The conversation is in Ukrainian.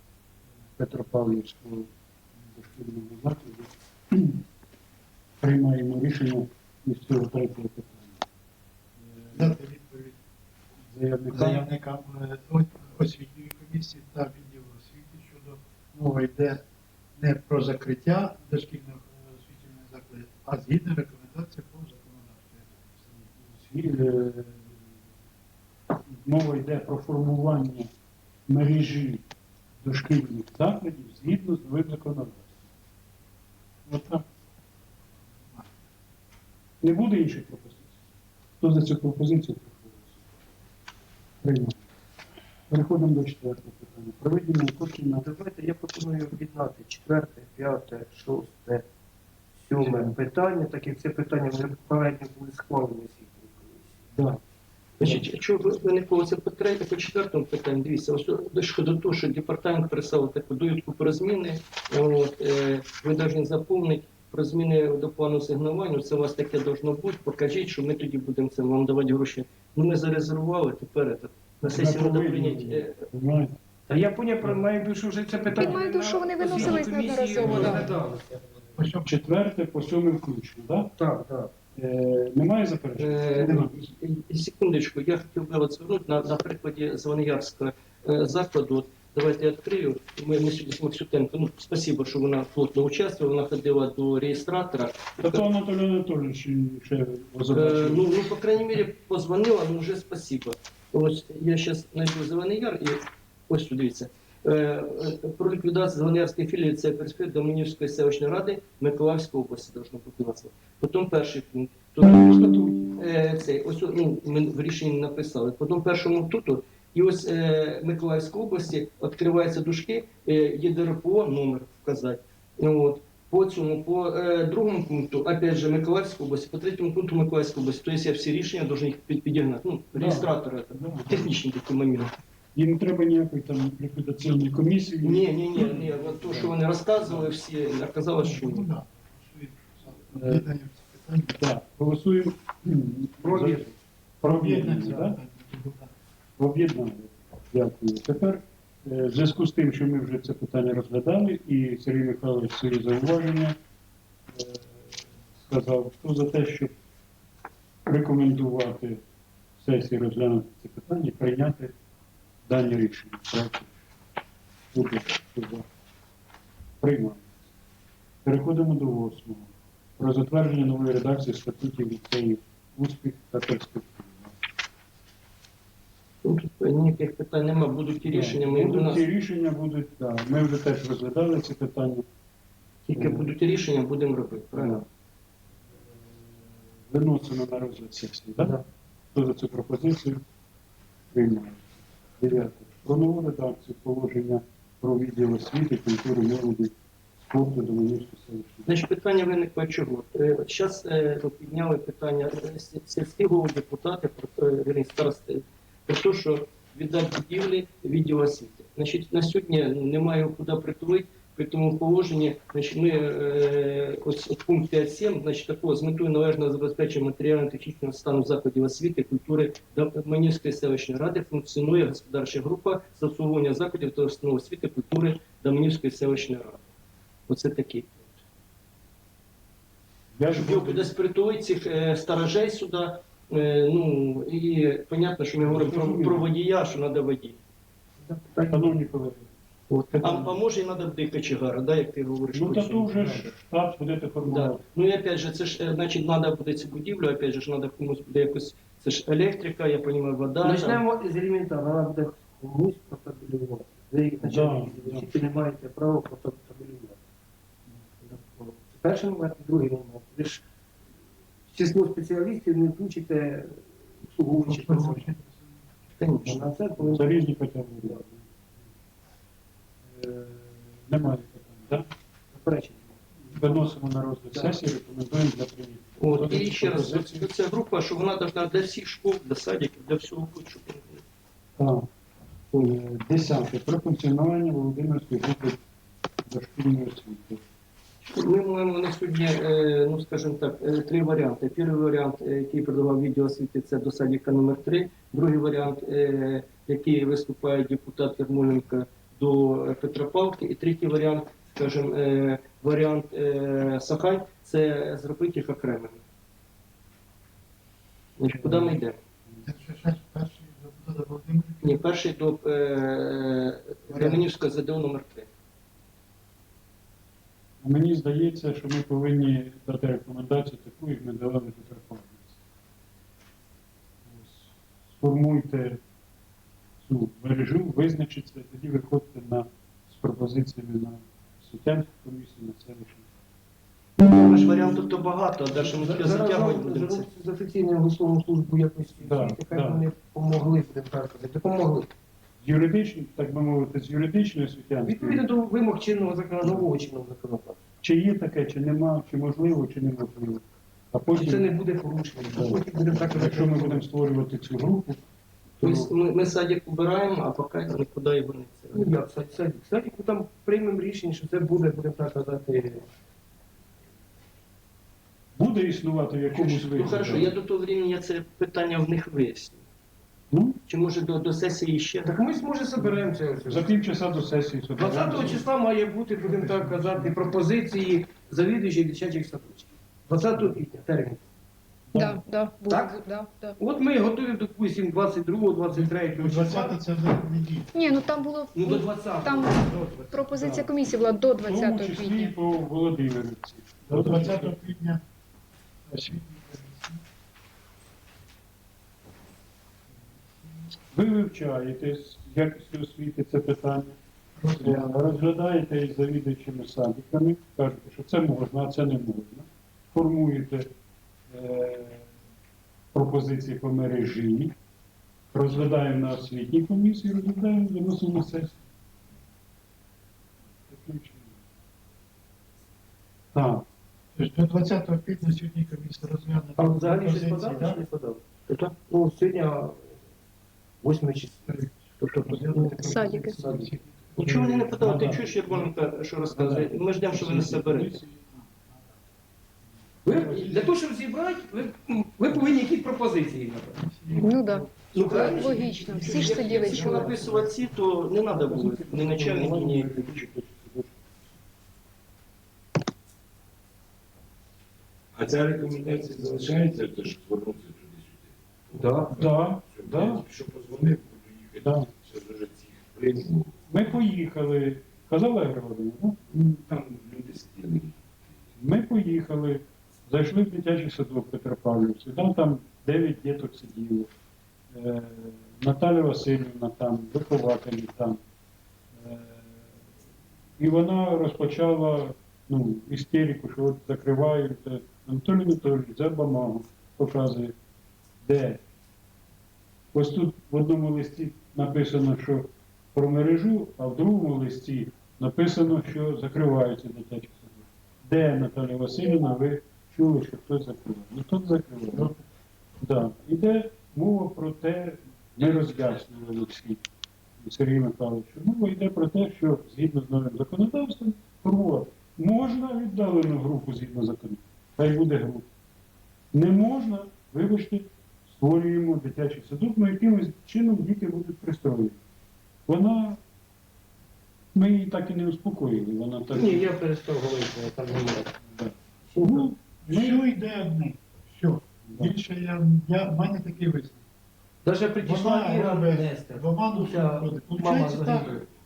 Петропавлівського дошкільного закладу приймаємо рішення із цього третього питання. Е, дати відповідь Заявника заявникам е, освітньої комісії та відділу освіти щодо мова йде не про закриття дошкільних е, освітніх закладів, а згідно рекомендацій по законодавству. Мова йде про формування мережі дошкільних закладів згідно з новим законодавством. От так. Не буде інших пропозицій. Хто за цю пропозицію проголосує? Переходимо до четвертого питання. Проведення коштів на Давайте я пропоную об'єднати четверте, п'яте, шосте, сьоме питання, так як це питання вже попередньо були схвалені освітньої комісії. да. Значить, якщо ви виникло це по третє, по четвертому питанню, дивіться, ось дошло до того, що департамент прислав таку довідку про зміни. От, е, ви повинні заповнити про зміни до плану сигнування. Це у вас таке должно бути. Покажіть, що ми тоді будемо це вам давати гроші. Ну ми зарезервували тепер это, на сесії треба повинні прийняти. е, Та я поняв, про маю душу вже це питання. Я маю душу, вони виносились неодноразово, По Четверте по сьомому включно, так? Так, так. Е, немає заперечень? Секундочку, я хотів би звернути на, на прикладі Звониярського е, закладу. Давайте я відкрию. Ми, ми сьогодні з Максютенко, ну, спасибо, що вона плотно участвувала, вона ходила до реєстратора. Та то Анатолій Анатолійович ще Е, ну, ну, по крайней мере, позвонила, ну вже спасибо. Ось я зараз знайду Зелений Яр і ось тут дивіться. Е, е, Про ліквідацію Зеленярської філії це перспектив Доманівської селищної ради Миколаївської області должно бути названо. Потім перший пункт. Тут е, цей, ось ну, ми в рішенні написали. Потім першому тут. І ось е, Миколаївської області відкриваються дужки, е, ЄДРПО номер вказати. Ну, От. По цьому, по е, другому пункту, опять же, Миколаївської області, по третьому пункту Миколаївської області. Тобто я всі рішення должен їх під, підігнати. Ну, Да. реєстратори, це, Да. технічні такі моменти. Їм не треба ніякої там ліквідаційної комісії. Ні, ні, ні, ні. От то, що вони розказували, всі оказалось, що Ну, ні. Так, голосуємо Про об'єднання. так? Об'єднання. Дякую. Тепер, е, в зв'язку з тим, що ми вже це питання розглядали, і Сергій Михайлович свої зауваження е, сказав, хто за те, щоб рекомендувати сесії розглянути це питання і прийняти дані рішення. Приймаємо. Переходимо до восьмого. Про затвердження нової редакції статутів ліцеїв успіх та перспектива. Тут ніяких питань нема, будуть ті рішення, ми будуть нас ці рішення будуть, да. Ми вже теж розглядали ці питання. тільки будуть рішення, будемо робити. Правильно? Виносимо на розгляд сесії. Так? Да. Хто за цю пропозицію? Приймаємо. Дев'яте. Про нову редакцію положення про відділ освіти, культури, молоді, спорту, Доманівської селищної. Значить, питання виникло чого? Зараз підняли питання е, с- сільські голови депутати, е, старости, про те, що віддати будівлі відділ освіти. Значить, на сьогодні немає куди притулити. При тому положенні, значить, ми е, ось от пункт 5.7, значить, такого з метою належного забезпечення матеріально-технічного стану закладів освіти, культури Манівської селищної ради функціонує господарча група з обслуговування закладів та установ освіти, культури Доманівської селищної ради. Оце такі. Я ж його буду- цих е, сторожей сюди. Е, ну і понятно, що ми говоримо про, про водія, що треба водій. Шановні колеги, От. А, а може і треба буде кочегара, да, як ти говориш. ну та то вже ж штат будете Да. формувати. Ну і опять же, це ж е, значить, треба буде цю будівлю, опять же, ж треба комусь буде якось. Це ж електрика, я розумію, вода. там. Почнемо з елементарно, вона буде комусь протабілювати. Ви начальник Да, да. не маєте права перший момент, другий момент. Ви ж число спеціалістів не включите обслуговуючи персонал. Конечно. На це Це різні категорії. Е, Немає питань, так? заперечення. Виносимо на розгляд сесії, рекомендуємо для прийняття. От, і ще раз, ця група, що вона должна для всіх школ, для садиків, для всього хочу. Так. Е, Десяте. Про функціонування Володимирської групи дошкільної освіти. Ми маємо на сьогодні, е, ну скажімо так, е, три варіанти. Перший варіант, е, який предлагав відділ освіти, це до садика номер 3 Другий варіант, який виступає депутат Ярмоленко до Петропавловки. І третій варіант, скажімо, варіант Сахай, це зробити їх окремими. Куди ми йдемо? Ні, перший до Ременівського ЗДО номер 3 Мені здається, що ми повинні дати рекомендацію таку, як ми давали Петропавлівці. Ось, Сформуйте цю мережу, визначіться, і тоді виходьте на, з пропозиціями на Сутянську комісію, на селищну. Але ж варіантів то багато, а далі ми Зараз затягувати будемо це. з офіційною голосовою службою якості Да, хай да. вони помогли, будемо так казати, допомогли. З юридичної, так би мовити, з юридичної Відповідно до вимог чинного нового чинного законодавства. чи є таке, чи нема, чи можливо, чи неможливо. А Чи це не потім, буде порушення? Да. Потім будемо так якщо ми будемо створювати цю групу, то Тобто ми, ми садик убираємо, а поки нікуди його не Ну, це. як, садик, садик. Садик, ми там приймемо рішення, що це буде, будемо так казати, буде існувати в якомусь Ну хорошо, я до того времени я це питання в них виясню. Ну, Чи може до, до сесії ще? Так ми може соберемося. ось. За півчаса до сесії. 20 числа має бути, будемо так казати, пропозиції завідуючих дитячих садочків. 20 квітня термін. Да, да, буде, Так? буде, да, да. От ми готові, допустимо, 22 23 числа. 20 це вже неділі. Ні, ну там було Ну, до 20 там пропозиція комісії була до В тому 20 числі квітня. по Володимирівці. До 20 квітня Ви вивчаєте з якістю освіти це питання, е, розглядаєте із завідуючими садиками, кажете, що це можна, а це не можна. Формуєте е, пропозиції по мережі, розглядаємо на освітній комісії, розглядаємо виносимо на сесію. Так. Тобто до 20 квітня освітній комісії розгляне А взагалі щось подав, чи не подав? Тобто, ну, сьогодні 8 число. Тобто, розглянути Садики. садики. Нічого вони не подали. Ти чуєш, Ярмоленко, що розказує? Ми ждемо, що ви не соберете. Ви, для того, щоб зібрати, ви, ви повинні якісь пропозиції надати. Ну да. Ну, правильно. Логічно. Всі ж сиділи Якщо чули. написувати ці, то не треба було ні начальники, ні. А ця рекомендація залишається, то що звернутися. Да. Да, Да. Що позвонив, буду їхати. Зараз вже цих Ми поїхали. Казала Ігор ну, там люди сиділи. Ми поїхали, зайшли в дитячий садок Петропавлівці, там там 9 діток сиділо. Е, Наталя Васильівна там, вихователі там. Е, і вона розпочала ну, істерику, що от закривають. Е, Анатолій Анатолійович за бумагу показує, де. Ось тут в одному листі написано, що про мережу, а в другому листі написано, що закриваються дитячі садки. Де Наталія Васильівна, ви чули, що хтось закриває? Ну тут закриває. Да. Іде мова про те, ми роз'яснювали Олексій Сергій Михайлович, мова йде про те, що згідно з новим законодавством формувати можна віддалену групу згідно закону. Хай буде група. Не можна, вибачте, створюємо дитячий садок, ну якимось чином діти будуть пристроєні. Вона, ми її так і не успокоїли. Вона так. Ні, я перестав говорити, там немає. Да. Ну, Все ми, йде одне. Все. Да. Більше я, я, в мене такий висновок. Даже прийшла Вона Іра Нестер. в оману входить. Мама Получається так. загиблої.